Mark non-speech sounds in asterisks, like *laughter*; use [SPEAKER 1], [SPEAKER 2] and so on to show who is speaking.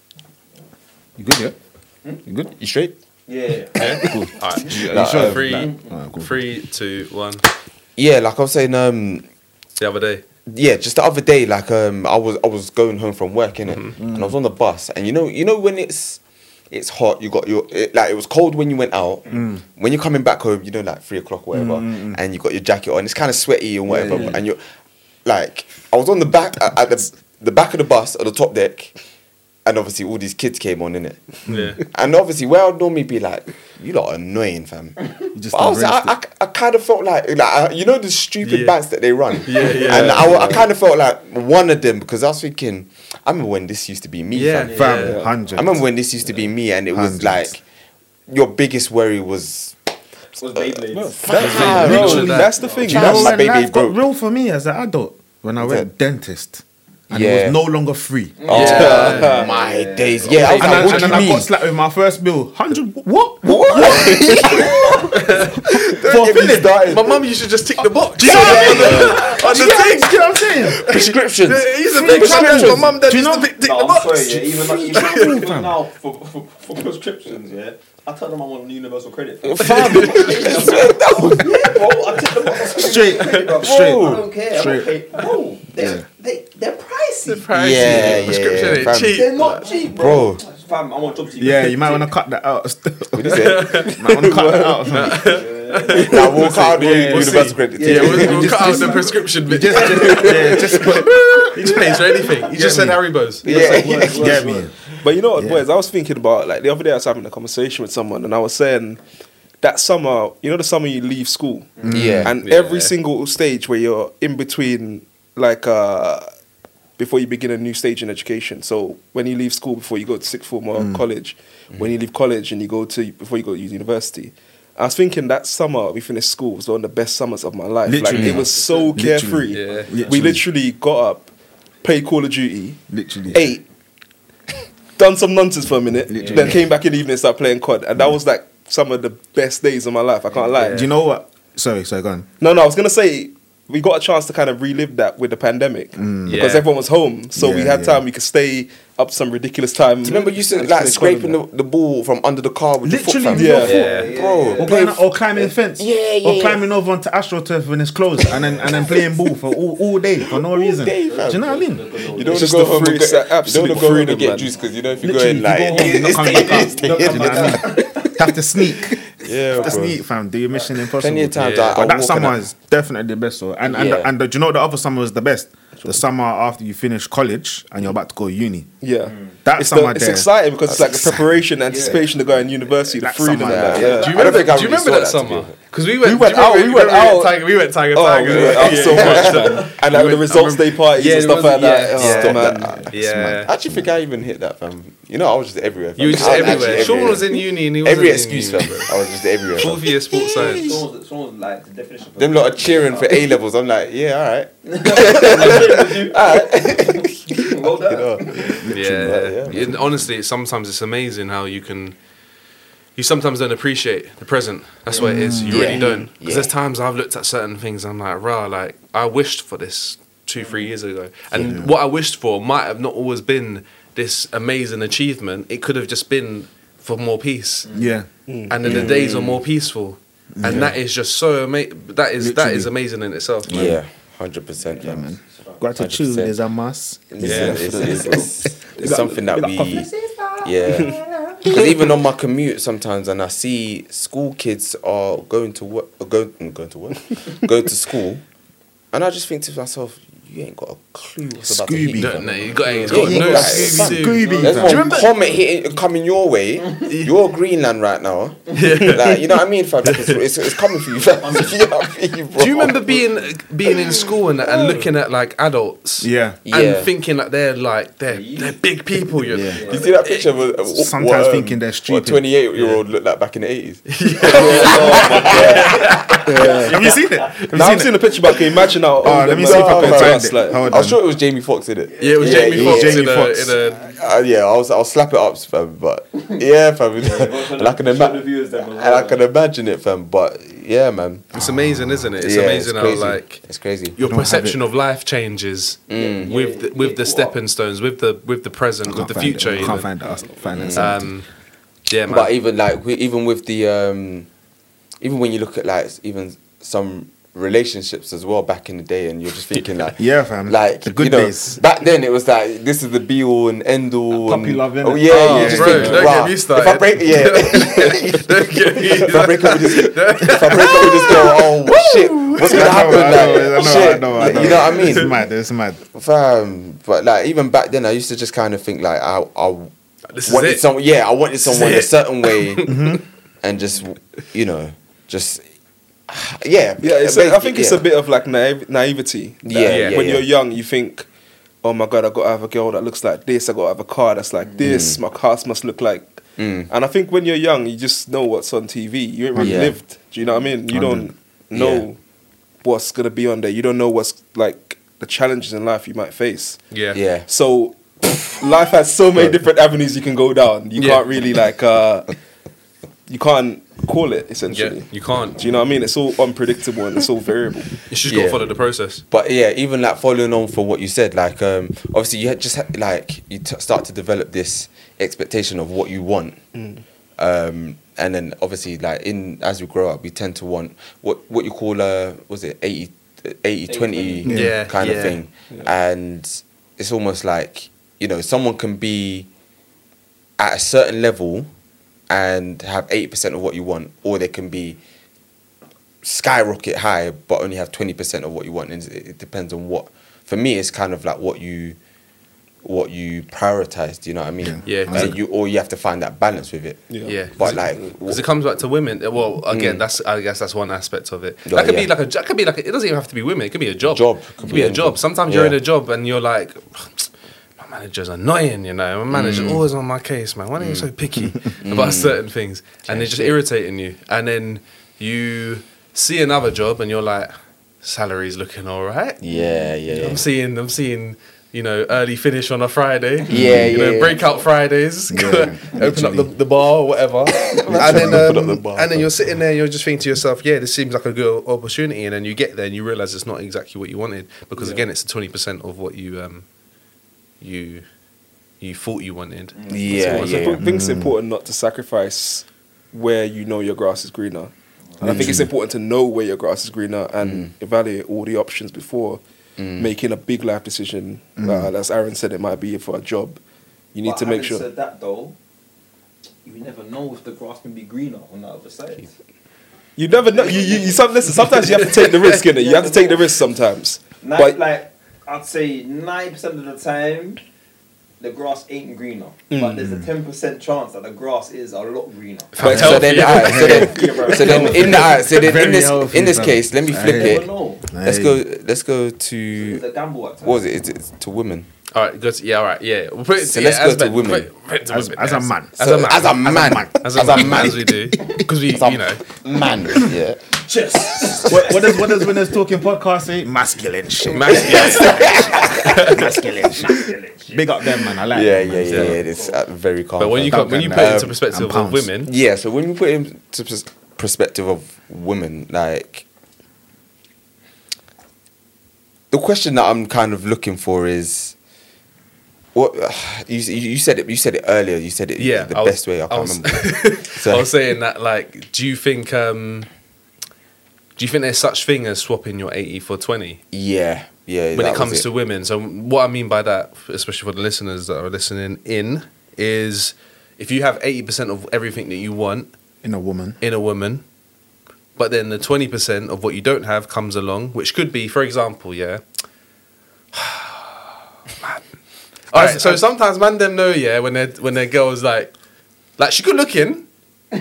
[SPEAKER 1] You good, yeah? You good?
[SPEAKER 2] you straight?
[SPEAKER 3] Yeah.
[SPEAKER 1] Cool. *laughs*
[SPEAKER 2] Nah,
[SPEAKER 1] sure?
[SPEAKER 2] um,
[SPEAKER 4] Three,
[SPEAKER 1] Nah, cool.
[SPEAKER 4] three, two, one.
[SPEAKER 2] Yeah, like I was saying, um,
[SPEAKER 4] The other day,
[SPEAKER 2] yeah, just the other day, like um, I was I was going home from work in it,
[SPEAKER 1] Mm-hmm.
[SPEAKER 2] and
[SPEAKER 1] Mm.
[SPEAKER 2] I was on the bus, and you know, you know when it's it's hot, you got your it, like it was cold when you went out.
[SPEAKER 1] Mm.
[SPEAKER 2] When you're coming back home, you know, like three o'clock, whatever, and you got your jacket on. It's kind of sweaty and whatever,
[SPEAKER 1] yeah, yeah.
[SPEAKER 2] and you're like, I was on the back at at the the back of the bus at the top deck, and obviously all these kids came on in it.
[SPEAKER 4] yeah.
[SPEAKER 2] And obviously, where I'd normally be like, you lot are annoying, fam.
[SPEAKER 1] just
[SPEAKER 2] But I, was, I,
[SPEAKER 1] embraced
[SPEAKER 2] I, I kind of felt like, like I- you know, the stupid
[SPEAKER 4] Yeah.
[SPEAKER 2] bands that they run.
[SPEAKER 4] Yeah, yeah.
[SPEAKER 2] And I, wa- I kind of felt like one of them because I was thinking, I remember when this used to be me,
[SPEAKER 4] Yeah.
[SPEAKER 2] fam.
[SPEAKER 1] Fam,
[SPEAKER 4] Yeah.
[SPEAKER 1] 100.
[SPEAKER 2] I remember when this used to be me, and it was
[SPEAKER 1] Hundreds.
[SPEAKER 2] like your biggest worry was.
[SPEAKER 3] Was Beyblades.
[SPEAKER 2] "Ah,
[SPEAKER 4] literally
[SPEAKER 2] bro,
[SPEAKER 4] that.
[SPEAKER 5] That's the thing.
[SPEAKER 2] Do
[SPEAKER 1] Do
[SPEAKER 2] you know
[SPEAKER 1] you know
[SPEAKER 2] when
[SPEAKER 1] when
[SPEAKER 2] baby
[SPEAKER 1] life
[SPEAKER 2] broke?
[SPEAKER 1] got real for me as an adult? When I went dentist and it
[SPEAKER 2] Yeah.
[SPEAKER 1] was no longer free.
[SPEAKER 2] Oh, *laughs* my days. Yeah, I was
[SPEAKER 1] And,
[SPEAKER 2] like,
[SPEAKER 1] I, and
[SPEAKER 2] what do
[SPEAKER 1] then
[SPEAKER 2] you
[SPEAKER 1] I
[SPEAKER 2] mean?
[SPEAKER 1] got slapped with my first bill. 100. What? What?
[SPEAKER 2] Don't get me started.
[SPEAKER 4] My mum, you should just tick the box.
[SPEAKER 1] Yeah.
[SPEAKER 4] On
[SPEAKER 1] Do you get,
[SPEAKER 4] the
[SPEAKER 1] do you get what I'm *laughs* saying?
[SPEAKER 2] prescriptions.
[SPEAKER 4] thing. He's a big challenge. My mum, dad
[SPEAKER 1] Do you
[SPEAKER 4] used to
[SPEAKER 1] know-
[SPEAKER 4] tick tick
[SPEAKER 3] No,
[SPEAKER 4] the
[SPEAKER 3] I'm sorry,
[SPEAKER 4] box.
[SPEAKER 3] yeah, even, like, even, even now, for, for, for prescriptions, yeah, I tell them I'm on universal
[SPEAKER 1] *laughs*
[SPEAKER 3] credit. *laughs* Bro,
[SPEAKER 2] Fam,
[SPEAKER 3] I tell them I'm on
[SPEAKER 1] Straight.
[SPEAKER 3] I
[SPEAKER 1] Straight.
[SPEAKER 3] don't care. I
[SPEAKER 1] Straight.
[SPEAKER 3] don't pay. Bro, they're,
[SPEAKER 1] Yeah.
[SPEAKER 3] they, they're pricey.
[SPEAKER 4] Pricey.
[SPEAKER 2] Yeah, yeah,
[SPEAKER 4] Prescription
[SPEAKER 2] yeah,
[SPEAKER 4] ain't
[SPEAKER 2] fam.
[SPEAKER 4] cheap.
[SPEAKER 3] They're not cheap,
[SPEAKER 2] bro.
[SPEAKER 3] bro. Fam, I want job to you.
[SPEAKER 1] Yeah, you might want to cut that out. *laughs*
[SPEAKER 2] What is it?
[SPEAKER 1] might want to cut that out. fam.
[SPEAKER 2] Nah, walk out with
[SPEAKER 4] we'll
[SPEAKER 2] universal
[SPEAKER 4] see.
[SPEAKER 2] credit.
[SPEAKER 4] Yeah, we'll, we'll cut out the prescription bit.
[SPEAKER 1] Just, just, yeah, just put,
[SPEAKER 4] he just pays for anything. He just said Haribo's.
[SPEAKER 2] Yeah.
[SPEAKER 1] you get me.
[SPEAKER 5] But you know what,
[SPEAKER 1] Yeah.
[SPEAKER 5] boys? I was thinking about like the other day. I was having a conversation with someone, and I was saying that summer, you know, the summer you leave school,
[SPEAKER 1] Mm.
[SPEAKER 2] Yeah.
[SPEAKER 5] and
[SPEAKER 4] Yeah.
[SPEAKER 5] every single stage where you're in between, like uh, before you begin a new stage in education. So when you leave school, before you go to sixth form or
[SPEAKER 1] Mm.
[SPEAKER 5] college,
[SPEAKER 4] Mm-hmm.
[SPEAKER 5] when you leave college and you go to before you go to university. I was thinking that summer we finished school was one of the best summers of my life.
[SPEAKER 1] Literally.
[SPEAKER 5] Like it was so
[SPEAKER 1] Literally.
[SPEAKER 5] carefree.
[SPEAKER 4] Yeah.
[SPEAKER 5] We
[SPEAKER 1] Literally.
[SPEAKER 5] literally got up, played Call of Duty,
[SPEAKER 1] Literally.
[SPEAKER 5] eight, done some nonsense for a minute,
[SPEAKER 1] Literally.
[SPEAKER 5] then came back in the evening and started playing COD. And that was like some of the best days of my life. I can't lie.
[SPEAKER 1] Do you know what? Sorry, sorry, go on.
[SPEAKER 5] No, no, I was going to say we got a chance to kind of relive that with the pandemic because
[SPEAKER 4] Yeah.
[SPEAKER 5] everyone was home. So we
[SPEAKER 1] Mm. Yeah,
[SPEAKER 5] had
[SPEAKER 1] yeah.
[SPEAKER 5] time, we could stay up some ridiculous time.
[SPEAKER 2] Do you remember you used to
[SPEAKER 5] and
[SPEAKER 2] like
[SPEAKER 5] just play COD
[SPEAKER 2] scraping
[SPEAKER 5] and
[SPEAKER 2] the, the ball from under the car with
[SPEAKER 1] Literally,
[SPEAKER 2] your foot? fam?
[SPEAKER 1] with
[SPEAKER 5] your
[SPEAKER 1] yeah.
[SPEAKER 5] foot.
[SPEAKER 1] Yeah.
[SPEAKER 2] bro.
[SPEAKER 1] Or, playing, or climbing fence. Yeah, yeah. Or climbing over onto AstroTurf when it's closed and then and then playing ball for all, all day for no reason.
[SPEAKER 2] day,
[SPEAKER 1] Do you know what I mean?
[SPEAKER 5] that. You don't
[SPEAKER 2] It's
[SPEAKER 5] want
[SPEAKER 2] just
[SPEAKER 5] to go
[SPEAKER 2] the
[SPEAKER 5] home
[SPEAKER 2] free,
[SPEAKER 5] and get
[SPEAKER 2] get,
[SPEAKER 5] absolute
[SPEAKER 2] absolute freedom,
[SPEAKER 5] freedom,
[SPEAKER 2] get
[SPEAKER 5] man.
[SPEAKER 2] juice because you know if you go in
[SPEAKER 1] Literally, you go
[SPEAKER 2] like
[SPEAKER 1] home, you're not
[SPEAKER 2] *laughs*
[SPEAKER 1] coming back out. Do you know what I mean? You *laughs* have to sneak.
[SPEAKER 2] yeah,
[SPEAKER 1] Have to
[SPEAKER 2] bro.
[SPEAKER 1] sneak, fam. Do your mission impossible.
[SPEAKER 2] Plenty of times
[SPEAKER 4] Yeah.
[SPEAKER 2] I, I
[SPEAKER 1] But that
[SPEAKER 2] walk in
[SPEAKER 1] summer
[SPEAKER 2] a-
[SPEAKER 1] is definitely the best, though. And and,
[SPEAKER 2] Yeah.
[SPEAKER 1] and do you know the other summer was the best? the summer after you finish college and you're about to go uni.
[SPEAKER 5] Yeah.
[SPEAKER 1] That
[SPEAKER 5] It's, the-
[SPEAKER 1] summer
[SPEAKER 5] it's
[SPEAKER 1] there.
[SPEAKER 5] exciting because it's like the
[SPEAKER 2] *laughs*
[SPEAKER 5] preparation, the anticipation to go in university, the
[SPEAKER 1] Like
[SPEAKER 5] freedom
[SPEAKER 1] summer,
[SPEAKER 5] of that.
[SPEAKER 1] yeah.
[SPEAKER 5] Yeah.
[SPEAKER 4] Do you
[SPEAKER 2] I don't
[SPEAKER 4] remember,
[SPEAKER 2] think I
[SPEAKER 4] do you
[SPEAKER 2] really
[SPEAKER 4] remember that
[SPEAKER 2] saw that, to be
[SPEAKER 4] summer? Because we went,
[SPEAKER 5] We went
[SPEAKER 4] do
[SPEAKER 5] out,
[SPEAKER 4] you remember
[SPEAKER 5] we went
[SPEAKER 4] remember
[SPEAKER 5] out.
[SPEAKER 4] Tiger, we went Tiger
[SPEAKER 5] Oh,
[SPEAKER 4] Tiger.
[SPEAKER 5] we went out
[SPEAKER 4] Yeah.
[SPEAKER 5] so much, *laughs* man. And like the results day parties
[SPEAKER 4] Yeah,
[SPEAKER 5] and stuff
[SPEAKER 4] there
[SPEAKER 5] like
[SPEAKER 4] was-
[SPEAKER 5] that.
[SPEAKER 4] yeah,
[SPEAKER 5] Oh,
[SPEAKER 4] yeah.
[SPEAKER 5] man.
[SPEAKER 4] Yeah.
[SPEAKER 2] I actually think I even hit that, fam. You know, I was just everywhere. Fam.
[SPEAKER 4] You were just
[SPEAKER 2] I actually
[SPEAKER 4] everywhere. Sean was in uni and he was
[SPEAKER 2] every excuse, fam. I was just *laughs* everywhere. fam.
[SPEAKER 4] Fourth year sports science.
[SPEAKER 3] Someone's, someone's like the definition of a-
[SPEAKER 2] Them lot are cheering for A levels. I'm like, yeah, all right.
[SPEAKER 3] Well done.
[SPEAKER 4] yeah. It- honestly, it's- sometimes it's amazing how you can. You sometimes don't appreciate the present. That's what it is. You really don't. Because there's times I've looked at certain things. I'm like, rah, like I wished for this two, three years ago, and what I wished for might have not always been this amazing achievement. It could have just been for more peace,
[SPEAKER 1] Yeah.
[SPEAKER 2] Mm.
[SPEAKER 4] and then the days are more peaceful, and that is just so amazing. That is that is
[SPEAKER 1] Literally.
[SPEAKER 4] amazing in itself. man.
[SPEAKER 2] Yeah, hundred percent, yeah, man.
[SPEAKER 1] Gratitude
[SPEAKER 2] 100%.
[SPEAKER 1] is a must.
[SPEAKER 2] Yeah, it's, it's, it's, *laughs* it's something that we, yeah. Because even on my commute sometimes, and I see school kids are going to work, or go, mm, going to *laughs* work, go to school, and I just think to myself, you ain't got a clue what's about to hit
[SPEAKER 4] You
[SPEAKER 2] you,
[SPEAKER 4] don't
[SPEAKER 2] fam.
[SPEAKER 4] know. You got it.
[SPEAKER 2] Yeah,
[SPEAKER 4] got
[SPEAKER 2] you
[SPEAKER 4] no
[SPEAKER 2] got
[SPEAKER 4] Scooby
[SPEAKER 2] it.
[SPEAKER 4] Doo.
[SPEAKER 2] There's one comet hitting, coming
[SPEAKER 4] *laughs*
[SPEAKER 2] your way. You're Greenland right now. like, you know what I mean, fam? It's, it's, it's coming for
[SPEAKER 4] *laughs*
[SPEAKER 2] you, fam. *laughs* You know what I mean, bro?
[SPEAKER 4] Do you remember being being in school and, and looking at like adults?
[SPEAKER 1] Yeah.
[SPEAKER 4] And
[SPEAKER 2] Yeah.
[SPEAKER 4] thinking that they're like they're they're big people. You
[SPEAKER 1] Yeah.
[SPEAKER 2] You see that picture of a, a-
[SPEAKER 1] Sometimes
[SPEAKER 2] what, um,
[SPEAKER 1] thinking they're stupid.
[SPEAKER 2] What twenty eight year old looked like back in
[SPEAKER 4] *laughs*
[SPEAKER 2] the eighties.
[SPEAKER 1] Have you seen it? Have you
[SPEAKER 5] Now
[SPEAKER 1] seen
[SPEAKER 5] I've
[SPEAKER 1] it?
[SPEAKER 5] seen a picture, but I can imagine how.
[SPEAKER 1] Oh,
[SPEAKER 5] old
[SPEAKER 1] let me
[SPEAKER 5] them
[SPEAKER 1] see
[SPEAKER 5] are
[SPEAKER 1] if I can
[SPEAKER 5] compared to
[SPEAKER 1] find
[SPEAKER 5] us,
[SPEAKER 1] it.
[SPEAKER 5] like-
[SPEAKER 1] Hold
[SPEAKER 2] I was
[SPEAKER 1] on.
[SPEAKER 2] sure it was Jamie Foxx in it.
[SPEAKER 4] Yeah, it was Jamie
[SPEAKER 1] it was
[SPEAKER 4] Foxx
[SPEAKER 1] Jamie
[SPEAKER 4] in, a-
[SPEAKER 1] Foxx.
[SPEAKER 4] in a
[SPEAKER 2] Uh, yeah, I'll I'll slap it up, fam.
[SPEAKER 4] *laughs*
[SPEAKER 2] But yeah, fam. *laughs* and I can imagine. And I can imagine it, fam. But yeah, man.
[SPEAKER 4] It's amazing, isn't it? It's
[SPEAKER 2] Yeah,
[SPEAKER 4] amazing how
[SPEAKER 2] crazy.
[SPEAKER 4] like
[SPEAKER 2] it's crazy.
[SPEAKER 4] your
[SPEAKER 1] don't have
[SPEAKER 4] perception of life changes
[SPEAKER 2] Mm.
[SPEAKER 4] with the, with the stepping stones, with the with the present, with the
[SPEAKER 1] Can't find it.
[SPEAKER 4] future. you
[SPEAKER 1] Can't
[SPEAKER 4] know.
[SPEAKER 1] find that. Find that.
[SPEAKER 4] Um, yeah, man.
[SPEAKER 2] But even like we, even with the um, even when you look at like even some relationships as well back in the day, and you're just thinking like
[SPEAKER 1] Yeah, fam.
[SPEAKER 2] like
[SPEAKER 1] The good
[SPEAKER 2] you know,
[SPEAKER 1] days.
[SPEAKER 2] Back then, it was like this is the be all and end all.
[SPEAKER 6] Puppy
[SPEAKER 2] and,
[SPEAKER 6] love, innit?
[SPEAKER 2] Oh yeah,
[SPEAKER 4] Oh,
[SPEAKER 2] you just
[SPEAKER 4] bro,
[SPEAKER 2] think,
[SPEAKER 4] don't get
[SPEAKER 2] "Rah,
[SPEAKER 4] me
[SPEAKER 2] If I
[SPEAKER 4] started."
[SPEAKER 2] break,
[SPEAKER 4] *laughs*
[SPEAKER 2] yeah.
[SPEAKER 4] Don't get me-
[SPEAKER 2] if I break up with this, if I break up with this girl,
[SPEAKER 4] *laughs*
[SPEAKER 2] oh shit, what's gonna happen?
[SPEAKER 1] I know, I
[SPEAKER 2] like,
[SPEAKER 1] know,
[SPEAKER 2] shit,
[SPEAKER 1] I know, I know.
[SPEAKER 2] you know what I
[SPEAKER 1] It's
[SPEAKER 2] mean,
[SPEAKER 1] mad. It's mad.
[SPEAKER 2] fam. But like even back then, I used to just kind of think like I, I
[SPEAKER 4] this is
[SPEAKER 2] wanted
[SPEAKER 4] it.
[SPEAKER 2] some, yeah, I wanted someone a
[SPEAKER 4] it. Mm-hmm.
[SPEAKER 2] certain
[SPEAKER 4] *laughs*
[SPEAKER 2] way, and just you know, just *sighs* yeah,
[SPEAKER 5] Yeah, it's
[SPEAKER 2] basically,
[SPEAKER 5] a, I think it's
[SPEAKER 2] yeah.
[SPEAKER 5] a bit of like naive, naivety. that
[SPEAKER 2] Yeah, yeah,
[SPEAKER 5] when
[SPEAKER 2] yeah.
[SPEAKER 5] you're young, you think, "Oh my god, I got to have a girl that looks like this. I got to have a car that's like this. My house must look like." And I think when you're young, you just know what's on TV. You ain't really
[SPEAKER 2] Yeah.
[SPEAKER 5] lived. Do you know what I mean? You don't know
[SPEAKER 2] Yeah.
[SPEAKER 5] what's gonna be on there. You don't know what's like the challenges in life you might face.
[SPEAKER 4] yeah,
[SPEAKER 2] yeah.
[SPEAKER 5] So *laughs* life has so many different avenues you can go down. You
[SPEAKER 4] Yeah.
[SPEAKER 5] can't really like uh, you can't call it essentially.
[SPEAKER 4] yeah. You can't.
[SPEAKER 5] Do you know what I mean? It's all unpredictable and it's all variable.
[SPEAKER 4] You just got to
[SPEAKER 2] Yeah.
[SPEAKER 4] follow the process.
[SPEAKER 2] But yeah, even like following on from what you said, like um, obviously you had just had, like you t- start to develop this expectation of what you want, um, and then obviously like in as we grow up, we tend to want what what you call uh was it 80, 80 20
[SPEAKER 4] Yeah,
[SPEAKER 2] kind
[SPEAKER 4] yeah.
[SPEAKER 2] of thing, and it's almost like you know someone can be at a certain level and have eighty percent of what you want, or they can be skyrocket high, but only have twenty percent of what you want. And it it depends on what. For me, it's kind of like what you, what you prioritize. Do you know what I mean?
[SPEAKER 4] Yeah. Yeah.
[SPEAKER 2] And you or you have to find that balance with it.
[SPEAKER 4] Yeah,
[SPEAKER 2] But like,
[SPEAKER 4] because it comes back to women. uh, Well, again, that's I guess that's one aspect of it. that could be
[SPEAKER 2] yeah.
[SPEAKER 4] like a. jo- That could be like a, it doesn't even have to be women. It could be a job.
[SPEAKER 2] Job.
[SPEAKER 4] It could be a
[SPEAKER 2] anything.
[SPEAKER 4] job. Sometimes you're in
[SPEAKER 2] Yeah.
[SPEAKER 4] a job and you're like, my manager's annoying. You know, my manager's always on my case, man. Why are you so picky about certain things? And they're just irritating you. And then you see another job and you're like, salary's looking all right.
[SPEAKER 2] yeah, yeah, yeah.
[SPEAKER 4] I'm seeing, I'm seeing, you know, early finish on a Friday.
[SPEAKER 2] Yeah,
[SPEAKER 4] you know,
[SPEAKER 2] yeah, yeah.
[SPEAKER 4] breakout Fridays. *laughs* open up the, the bar or whatever, and then um, and then you're sitting there, and you're just thinking to yourself, yeah, this seems like a good opportunity, and then you get there and you realize it's not exactly what you wanted because again, it's twenty percent of what you um, you you thought you wanted.
[SPEAKER 2] *laughs*
[SPEAKER 5] So
[SPEAKER 2] Yeah,
[SPEAKER 5] I
[SPEAKER 2] yeah. Mm.
[SPEAKER 5] think it's important not to sacrifice where you know your grass is greener. And I think
[SPEAKER 2] Mm.
[SPEAKER 5] it's important to know where your grass is greener and evaluate all the options before
[SPEAKER 2] Mm.
[SPEAKER 5] making a big life decision. Uh, as Aaron said, it might be for a job. You need
[SPEAKER 3] But
[SPEAKER 5] to make
[SPEAKER 3] having
[SPEAKER 5] sure.
[SPEAKER 3] Said that though, you never know if the grass can be greener on the other side.
[SPEAKER 5] You
[SPEAKER 3] *laughs*
[SPEAKER 5] never know. You, you, you some, listen, sometimes you have to take the risk in it. You have to take the risk sometimes.
[SPEAKER 3] Not
[SPEAKER 5] But
[SPEAKER 3] like I'd say ninety percent of the time, the grass ain't greener, but there's a ten percent chance that the grass is a lot greener.
[SPEAKER 2] But so then, alright, so then, so then in the alright, so then in
[SPEAKER 1] Very
[SPEAKER 2] this
[SPEAKER 1] healthy,
[SPEAKER 2] in this
[SPEAKER 1] fam.
[SPEAKER 2] case, let me
[SPEAKER 3] You
[SPEAKER 2] flip
[SPEAKER 3] never
[SPEAKER 2] it.
[SPEAKER 3] know.
[SPEAKER 2] Let's
[SPEAKER 1] Hey.
[SPEAKER 2] go. Let's go
[SPEAKER 3] It's a
[SPEAKER 2] to
[SPEAKER 3] gamble at times.
[SPEAKER 2] what was it? Is it to women?
[SPEAKER 4] All right, go to, yeah, all right, yeah. We'll put it
[SPEAKER 2] So
[SPEAKER 4] yeah,
[SPEAKER 2] let's go
[SPEAKER 4] as
[SPEAKER 2] to
[SPEAKER 4] men,
[SPEAKER 2] women.
[SPEAKER 4] put- put it to
[SPEAKER 1] As-
[SPEAKER 4] women,
[SPEAKER 1] as a man.
[SPEAKER 4] As
[SPEAKER 2] So
[SPEAKER 4] a man.
[SPEAKER 2] as a man,
[SPEAKER 4] As a, man, as we do. Because we, you know.
[SPEAKER 2] *laughs* man, yeah.
[SPEAKER 1] what, what does what does winners talking podcast say? Masculine shit.
[SPEAKER 4] Man, yeah,
[SPEAKER 1] Masculine shit. Big up them, man. I like.
[SPEAKER 2] Yeah,
[SPEAKER 1] them,
[SPEAKER 2] yeah,
[SPEAKER 1] man.
[SPEAKER 2] yeah, yeah. It's uh, very calm.
[SPEAKER 4] but when you,
[SPEAKER 1] Duncan,
[SPEAKER 4] come, when you put it into
[SPEAKER 1] um,
[SPEAKER 4] perspective
[SPEAKER 1] and
[SPEAKER 4] of
[SPEAKER 1] pounds.
[SPEAKER 4] women,
[SPEAKER 2] yeah, so when you put it into pers- perspective of women, like the question that I'm kind of looking for is what *sighs* you you said it you said it earlier. You said it
[SPEAKER 4] Yeah,
[SPEAKER 2] the
[SPEAKER 4] I was-
[SPEAKER 2] best way. I
[SPEAKER 4] I
[SPEAKER 2] can't
[SPEAKER 4] was- *laughs*
[SPEAKER 2] remember.
[SPEAKER 4] I
[SPEAKER 2] So
[SPEAKER 4] was saying that, like, do you think, um, do you think there's such thing as swapping your 80 for 20?
[SPEAKER 2] yeah, yeah.
[SPEAKER 4] when
[SPEAKER 2] that
[SPEAKER 4] it
[SPEAKER 2] was
[SPEAKER 4] comes to women. So what I mean by that, especially for the listeners that are listening in, is if you have eighty percent of everything that you want
[SPEAKER 1] In a woman.
[SPEAKER 4] in a woman, but then the twenty percent of what you don't have comes along, which could be, for example, yeah. *sighs* Man. All right,
[SPEAKER 1] um,
[SPEAKER 4] so sometimes man them know yeah when their when their girl's like, like she good
[SPEAKER 1] *laughs*
[SPEAKER 4] looking.